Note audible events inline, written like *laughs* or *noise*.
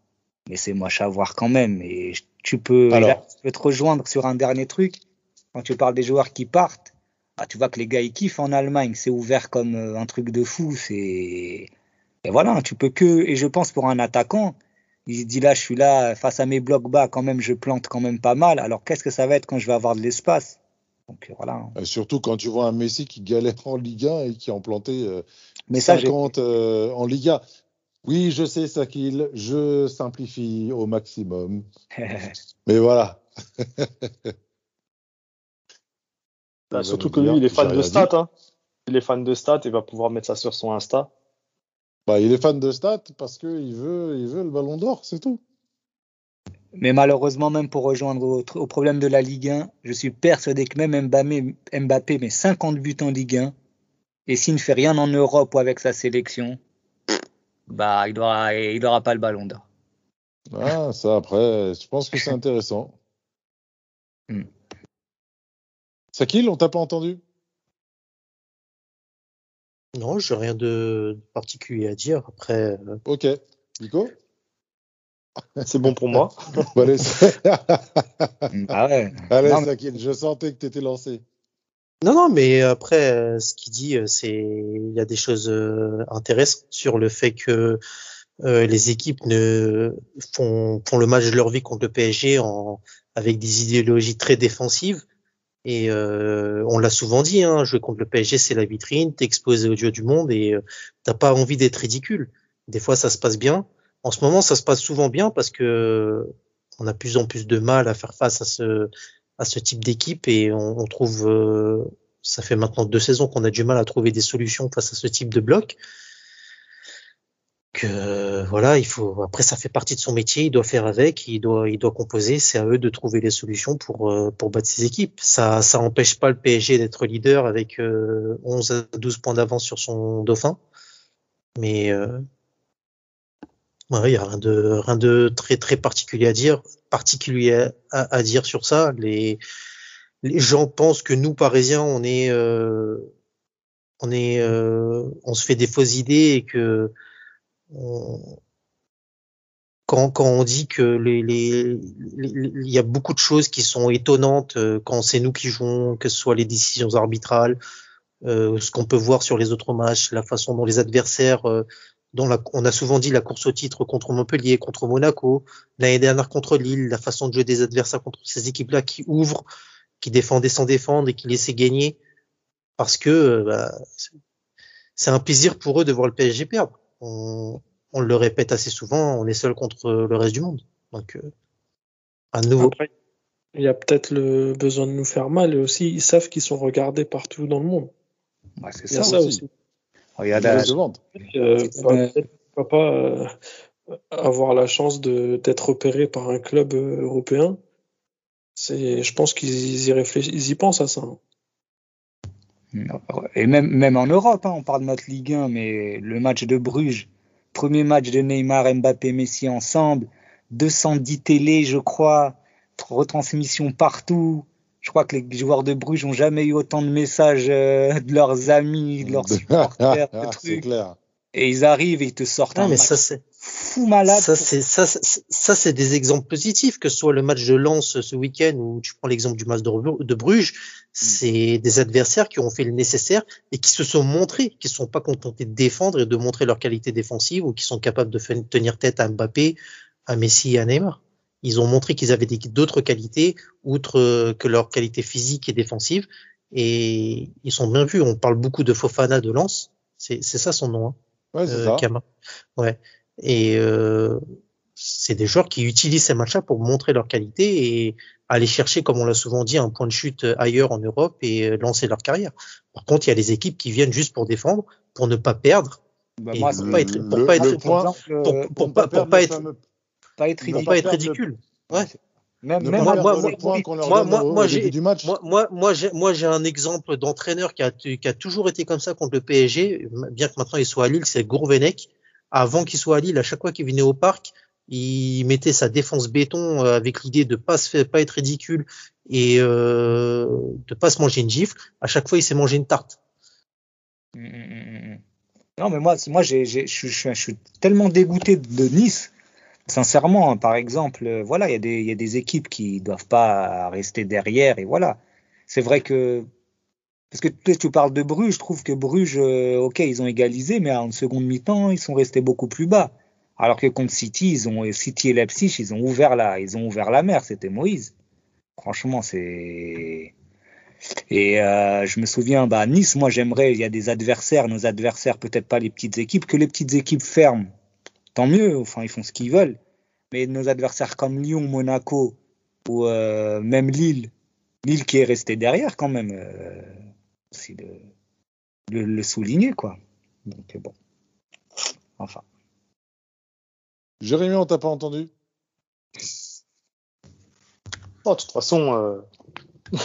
Mais c'est moche à voir quand même. Et tu peux, te rejoindre sur un dernier truc. Quand tu parles des joueurs qui partent, bah, tu vois que les gars ils kiffent en Allemagne. C'est ouvert comme euh, un truc de fou. C'est et voilà, tu peux que. Et je pense pour un attaquant, il se dit là, je suis là face à mes blocs bas, quand même, je plante quand même pas mal. Alors qu'est-ce que ça va être quand je vais avoir de l'espace? Donc voilà. surtout quand tu vois un Messi qui galère en Ligue 1 et qui en planté euh, Mais 50 euh, en Ligue 1. Oui, je sais, Sakil, je simplifie au maximum. *laughs* Mais voilà. Bah, surtout que lui, il est fan de stats. Hein. Il est fan de stats et va pouvoir mettre ça sur son Insta. Bah, il est fan de stats parce qu'il veut, il veut le ballon d'or, c'est tout. Mais malheureusement, même pour rejoindre au, problème de la Ligue 1, je suis persuadé que même Mbappé, Mbappé met 50 buts en Ligue 1 et s'il ne fait rien en Europe ou avec sa sélection, bah, il n'aura il aura pas le ballon d'or. Ah, ça après, je pense que c'est intéressant. *laughs* Hmm. Sakil, on t'a pas entendu? Non, j'ai rien de particulier à dire. Après. Euh, ok. Nico? *laughs* C'est bon pour moi. allez, *laughs* ah ouais. Allez, je sentais que tu étais lancé. Non, non, mais après, euh, ce qu'il dit, euh, c'est il y a des choses intéressantes sur le fait que les équipes ne font, font le match de leur vie contre le PSG en, avec des idéologies très défensives. Et euh, on l'a souvent dit, hein, jouer contre le PSG, c'est la vitrine, t'es exposé au dieu du monde et euh, t'as pas envie d'être ridicule. Des fois, ça se passe bien. En ce moment, ça se passe souvent bien parce que on a plus en plus de mal à faire face à ce à ce type d'équipe et on, on trouve, euh, ça fait maintenant deux saisons qu'on a du mal à trouver des solutions face à ce type de bloc. Euh, voilà, il faut. Après, ça fait partie de son métier. Il doit faire avec. Il doit, il doit composer. C'est à eux de trouver les solutions pour euh, pour battre ses équipes. Ça, ça empêche pas le PSG d'être leader avec euh, 11 à 12 points d'avance sur son dauphin. Mais euh, il y a rien de rien de très très particulier à dire, particulier à, dire sur ça. Les les gens pensent que nous Parisiens, on est euh, on est euh, on se fait des fausses idées et que quand, quand on dit que les, les, il y a beaucoup de choses qui sont étonnantes euh, quand c'est nous qui jouons, que ce soit les décisions arbitrales, ce qu'on peut voir sur les autres matchs, la façon dont les adversaires, dont la- on a souvent dit la course au titre contre Montpellier, contre Monaco, l'année dernière contre Lille, la façon de jouer des adversaires contre ces équipes-là qui ouvrent, qui défendaient sans défendre et qui laissaient gagner, parce que euh, bah, c'est- un plaisir pour eux de voir le PSG perdre. On, on le répète assez souvent, on est seul contre le reste du monde. Donc, euh, à nouveau. Après, il y a peut-être le besoin de nous faire mal et aussi ils savent qu'ils sont regardés partout dans le monde. Ouais, c'est Il y a ça. ça aussi. aussi. Regarde, euh, se vendent. Euh, pourquoi pas euh, avoir la chance de d'être opéré par un club euh, européen. C'est, je pense qu'ils y réfléchissent, ils y pensent à ça. hein. Et même, même en Europe, hein, on parle de notre Ligue 1, mais le match de Bruges, premier match de Neymar, Mbappé, Messi ensemble, 210 télé, je crois, retransmission partout. Je crois que les joueurs de Bruges ont jamais eu autant de messages euh, de leurs amis, de leurs supporters, *laughs* de c'est trucs. clair. Et ils arrivent et ils te sortent un mais match ça, c'est, fou malade. ça, c'est, ça, c'est- ça, c'est des exemples positifs, que ce soit le match de Lens ce week-end ou tu prends l'exemple du match de, Bru- de Bruges, c'est des adversaires qui ont fait le nécessaire et qui se sont montrés, qui ne sont pas contentés de défendre et de montrer leur qualité défensive ou qui sont capables de tenir tête à Mbappé, à Messi et à Neymar. Ils ont montré qu'ils avaient des- d'autres qualités, outre euh, que leur qualité physique et défensive, et ils sont bien vus. On parle beaucoup de Fofana de Lens, c'est c'est ça son nom. Hein Ouais, c'est euh, ça. Ouais. Et euh, c'est des joueurs qui utilisent ces matchs-là pour montrer leur qualité et aller chercher, comme on l'a souvent dit, un point de chute ailleurs en Europe et euh, lancer leur carrière. Par contre, il y a les équipes qui viennent juste pour défendre, pour ne pas perdre, Bah, et moi, pour c'est- pas être, pour le- pas le être, pour, euh, pour ne pas, pour pas le être, fameux- pas être ne ridicule. pas être ridicule. Ouais. Même, même moi- moi- moi- moi- j'ai-. Moi, moi, moi, j'ai, moi, j'ai un exemple d'entraîneur qui a, qui a toujours été comme ça contre le PSG, bien que maintenant il soit à Lille, c'est Gourvenec. Avant qu'il soit à Lille, à chaque fois qu'il venait au parc, il mettait sa défense béton euh, avec l'idée de pas se faire, pas être ridicule et euh, de pas se manger une gifle. À chaque fois, il s'est mangé une tarte. Non, mais moi, moi, je suis tellement dégoûté de Nice. Sincèrement, par exemple, euh, voilà, il y a des, il y a des équipes qui doivent pas rester derrière et voilà. C'est vrai que parce que tu, tu parles de Bruges, je trouve que Bruges, euh, ok, ils ont égalisé, mais en seconde mi-temps, ils sont restés beaucoup plus bas. Alors que contre City, ils ont City et Leipzig, ils ont ouvert la, ils ont ouvert la mer. C'était Moïse. Franchement, c'est et euh, je me souviens, bah, Nice, moi j'aimerais, il y a des adversaires, nos adversaires, peut-être pas les petites équipes, que les petites équipes ferment. Tant mieux, enfin ils font ce qu'ils veulent. Mais nos adversaires comme Lyon, Monaco ou euh, même Lille, Lille qui est resté derrière quand même, euh, aussi de, de le souligner quoi. Donc bon, enfin. Jérémy, on t'a pas entendu? Oh, de toute façon, euh, *laughs*